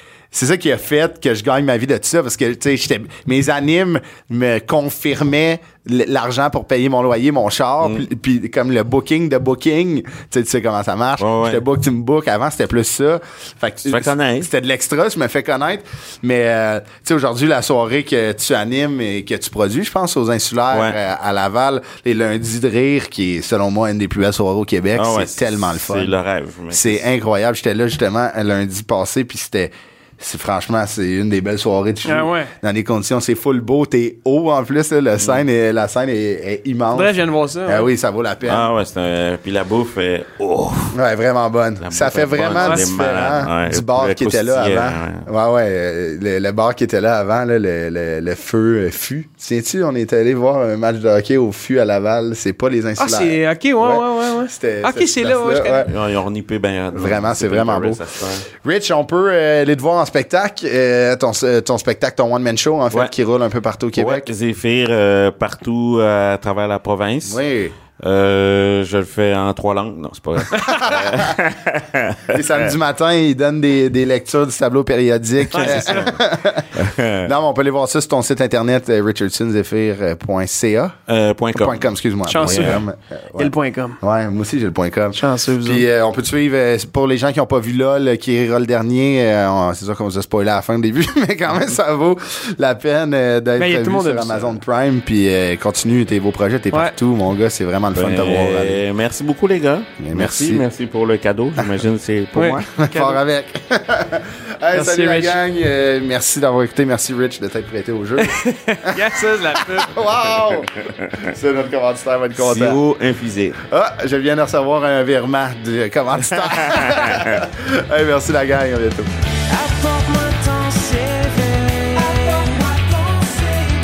C'est ça qui a fait que je gagne ma vie de tout ça parce que tu sais, j'étais- mes animes me confirmaient l- l'argent pour payer mon loyer, mon char, Mm. puis puis comme le booking de booking, tu sais, tu sais comment ça marche. Ouais, ouais. Je te book, tu me book. Avant, c'était plus ça. Fait que te fais connaître. c'était de l'extra, je me fais connaître. Mais euh, tu sais, aujourd'hui, la soirée que tu animes et que tu produis, je pense, aux insulaires Ouais. euh, à Laval, les lundis de rire, qui est selon moi une des plus belles soirées au Québec, Ah ouais, c'est tellement le fun. C'est le rêve. mais- C'est incroyable. J'étais là justement un lundi passé, puis c'était. C'est, franchement, c'est une des belles soirées de fou. Ah ouais. Dans des conditions, c'est full beau, t'es haut en plus, là, le scène est- la scène est, est immense. Bref, je viens de voir ça. Ah ouais. oui, ça vaut la peine. Ah ouais, c'est un... Puis la bouffe est... Oh! Ouais, vraiment bonne. La Ça bouffe fait est bonne, vraiment elle est différent malade, ouais. du bar Le qui était là croustillant, avant. Ouais, ouais. euh, le, le bar qui était là avant, là, le, le- le feu euh, fut. Sais-tu, on est allé voir un match de hockey au fut à Laval. C'est pas les Ah, insulaires. c'est. Ok, ouais, ouais, ouais. ouais. C'était- Ok, cette c'est là, ouais, place-là, je connais. ouais. Ils ont, ils ont rnippé bien... Vraiment, c'est vraiment beau. Ça se sent. Rich, on peut euh, aller te voir en spectacle. euh, ton, euh, ton spectacle, ton one-man show, en fait, Ouais. qui roule un peu partout au Ouais, Québec. Zéphyr euh, partout euh, à travers la province. Oui. Euh, je le fais en trois langues. Non, c'est pas vrai. Les samedis matin, ils donnent des, des lectures du tableau périodique. non, mais on peut aller voir ça sur ton site internet euh, richardsonzephyr.ca. Euh, point com. Point com, excuse-moi. Chanceux. Point com, euh, Et ouais. le point com. Ouais, moi aussi j'ai le point com. Chanceux, vous Puis euh, on peut te suivre euh, pour les gens qui n'ont pas vu LOL, euh, qui ira le dernier. euh, on- c'est sûr qu'on vous a spoilé à la fin au début, mais quand même ça vaut la peine euh, d'être Mais y a vu tout le monde sur aime ça. Amazon Prime. Puis euh, continue tes beaux projets, t'es Ouais. partout, mon gars. C'est vraiment le fun de te Euh, voir. euh, merci beaucoup, les gars. Mais merci. merci. Merci pour le cadeau. J'imagine que c'est pour Ouais. moi. Fort avec. Hey, Merci, salut la Rich. gang. Euh, merci d'avoir écouté. Merci Rich de t'être prêté au jeu. Yes, ça, c'est la pub. wow! C'est notre commanditaire, va être content. Sirop infusé. Ah, je viens de recevoir un virement du commanditaire. hey, merci la gang, à bientôt. I thought